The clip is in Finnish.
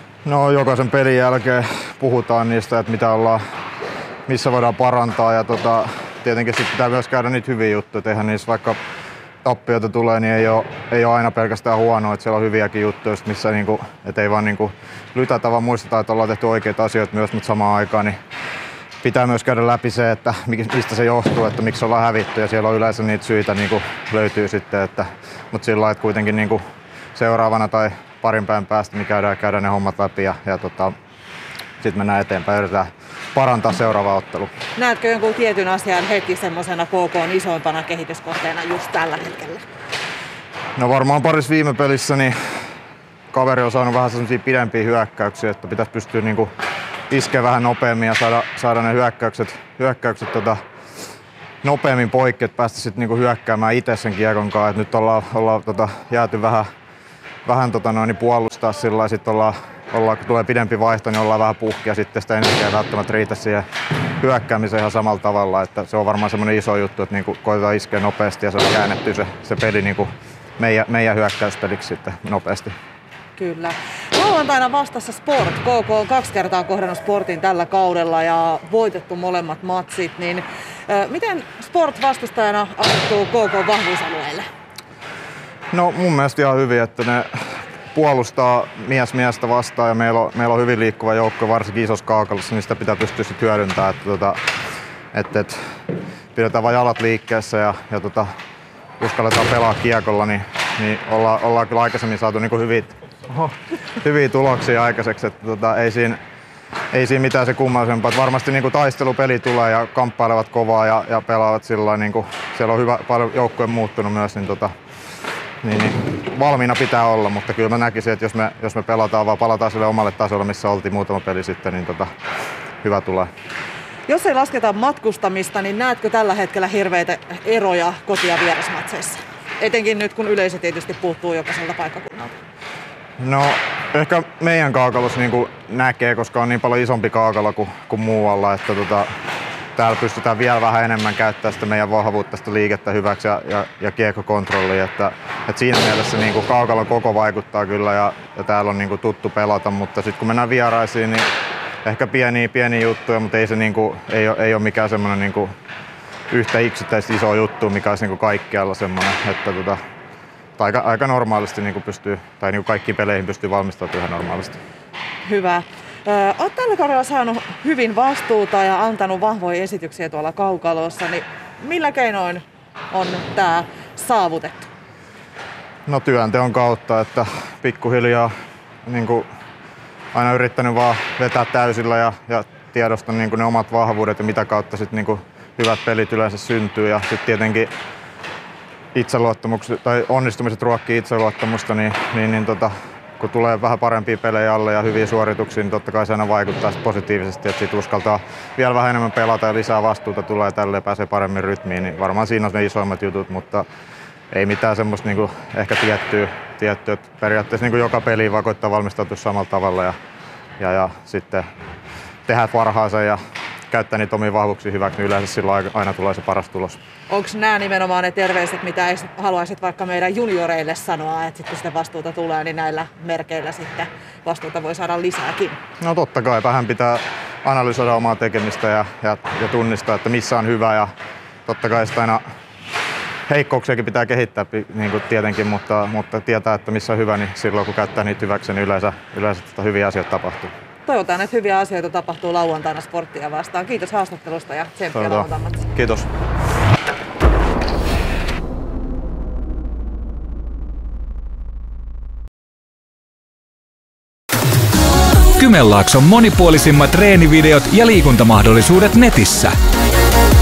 No jokaisen pelin jälkeen puhutaan niistä, että mitä ollaan, missä voidaan parantaa ja tota, tietenkin sitten pitää myös käydä niitä hyviä juttuja, eihän niissä vaikka tappioita tulee, niin ei ole, ei ole aina pelkästään huonoa, että siellä on hyviäkin juttuja, missä niinku, et ei vaan niinku lytätä, vaan muistetaan, että ollaan tehty oikeita asioita myös, mutta samaan aikaan niin pitää myös käydä läpi se, että mistä se johtuu, että miksi ollaan hävitty ja siellä on yleensä niitä syitä niin löytyy sitten, että, mutta sillä että kuitenkin niin seuraavana tai parin päivän päästä niin käydään, käydään ne hommat läpi ja, ja tota, sitten mennään eteenpäin yritetään parantaa seuraava ottelu. Näetkö jonkun tietyn asian heti semmoisena KK isoimpana kehityskohteena just tällä hetkellä? No varmaan parissa viime pelissä niin kaveri on saanut vähän sellaisia pidempiä hyökkäyksiä, että pitäisi pystyä niinku iskeä vähän nopeammin ja saada, saada ne hyökkäykset, hyökkäykset tota, nopeammin poikki, että päästä sitten niinku hyökkäämään itse sen kiekon kanssa. Et nyt ollaan, ollaan tota, jääty vähän, vähän tota noin, puolustaa sillä sitten ollaan ollaan, kun tulee pidempi vaihto, niin ollaan vähän puhkia sitten sitä energiaa välttämättä riitä siihen hyökkäämiseen ihan samalla tavalla. Että se on varmaan semmoinen iso juttu, että niin koitetaan iskeä nopeasti ja se on käännetty se, se peli niin kuin meidän, meidän hyökkäyspeliksi sitten nopeasti. Kyllä. Lauantaina vastassa Sport. KK on kaksi kertaa kohdannut Sportin tällä kaudella ja voitettu molemmat matsit. Niin, äh, miten Sport vastustajana asettuu KK vahvuusalueelle? No mun mielestä ihan hyvin, että ne puolustaa mies miestä vastaan ja meillä on, meillä on hyvin liikkuva joukko, varsinkin isossa kaukalossa, niin sitä pitää pystyä sitten hyödyntämään. Että, tota, että, että pidetään vain jalat liikkeessä ja, ja tota, uskalletaan pelaa kiekolla, niin, niin olla, ollaan kyllä aikaisemmin saatu niin hyviä, oho, hyviä tuloksia aikaiseksi. Että, tota, ei, siinä, ei siinä mitään se kummallisempaa. Että varmasti niin kuin taistelupeli tulee ja kamppailevat kovaa ja, ja pelaavat sillä niin kuin, siellä on hyvä, paljon joukkojen muuttunut myös, niin tota, niin, niin valmiina pitää olla, mutta kyllä mä näkisin, että jos me, jos me pelataan vaan palataan sille omalle tasolle, missä oltiin muutama peli sitten, niin tota, hyvä tulee. Jos ei lasketa matkustamista, niin näetkö tällä hetkellä hirveitä eroja koti- ja vierasmatseissa? Etenkin nyt, kun yleisö tietysti puuttuu jokaiselta paikkakunnalta. No, ehkä meidän kaakalos niin näkee, koska on niin paljon isompi kaakalo kuin, kuin muualla, että tota, täällä pystytään vielä vähän enemmän käyttämään sitä meidän vahvuutta, sitä liikettä hyväksi ja, ja, ja kiekkokontrollia. Että, että siinä mielessä niin kuin koko vaikuttaa kyllä ja, ja täällä on niin kuin tuttu pelata, mutta sitten kun mennään vieraisiin, niin ehkä pieniä, pieniä juttuja, mutta ei se niin kuin, ei, ole, ei ole mikään semmoinen niin kuin yhtä yksittäistä iso juttu, mikä olisi niin kuin kaikkialla semmoinen, että tota, aika, aika normaalisti niin kuin pystyy, tai niin kuin kaikkiin peleihin pystyy valmistautumaan ihan normaalisti. Hyvä. Olet tällä kaudella saanut hyvin vastuuta ja antanut vahvoja esityksiä tuolla kaukalossa, niin millä keinoin on tämä saavutettu? No työnteon kautta, että pikkuhiljaa niin kuin aina yrittänyt vaan vetää täysillä ja, ja tiedosta niin ne omat vahvuudet ja mitä kautta sit niin kuin hyvät pelit yleensä syntyy. Ja sitten tietenkin itseluottamukset tai onnistumiset ruokkii itseluottamusta, niin, niin, niin tota, kun tulee vähän parempia pelejä alle ja hyviä suorituksia, niin totta kai se aina vaikuttaa positiivisesti, että siitä uskaltaa vielä vähän enemmän pelata ja lisää vastuuta tulee tälle ja pääsee paremmin rytmiin, niin varmaan siinä on ne isoimmat jutut, mutta ei mitään semmoista niin ehkä tiettyä, tiettyä että periaatteessa niin joka peli vaan valmistautua samalla tavalla ja, ja, ja sitten tehdä parhaansa ja käyttää niitä omia vahvuuksia hyväksi, niin yleensä silloin aina tulee se paras tulos. Onko nämä nimenomaan ne terveiset, mitä haluaisit vaikka meidän junioreille sanoa, että sitten sitä vastuuta tulee, niin näillä merkeillä sitten vastuuta voi saada lisääkin? No totta kai, vähän pitää analysoida omaa tekemistä ja, ja, ja tunnistaa, että missä on hyvä ja totta kai sitä aina heikkouksiakin pitää kehittää niin kuin tietenkin, mutta, mutta tietää, että missä on hyvä, niin silloin kun käyttää niitä hyväksi, niin yleensä, yleensä hyviä asioita tapahtuu toivotaan, että hyviä asioita tapahtuu lauantaina sporttia vastaan. Kiitos haastattelusta ja tsemppiä lauantaina. Kiitos. Kymenlaakson monipuolisimmat treenivideot ja liikuntamahdollisuudet netissä.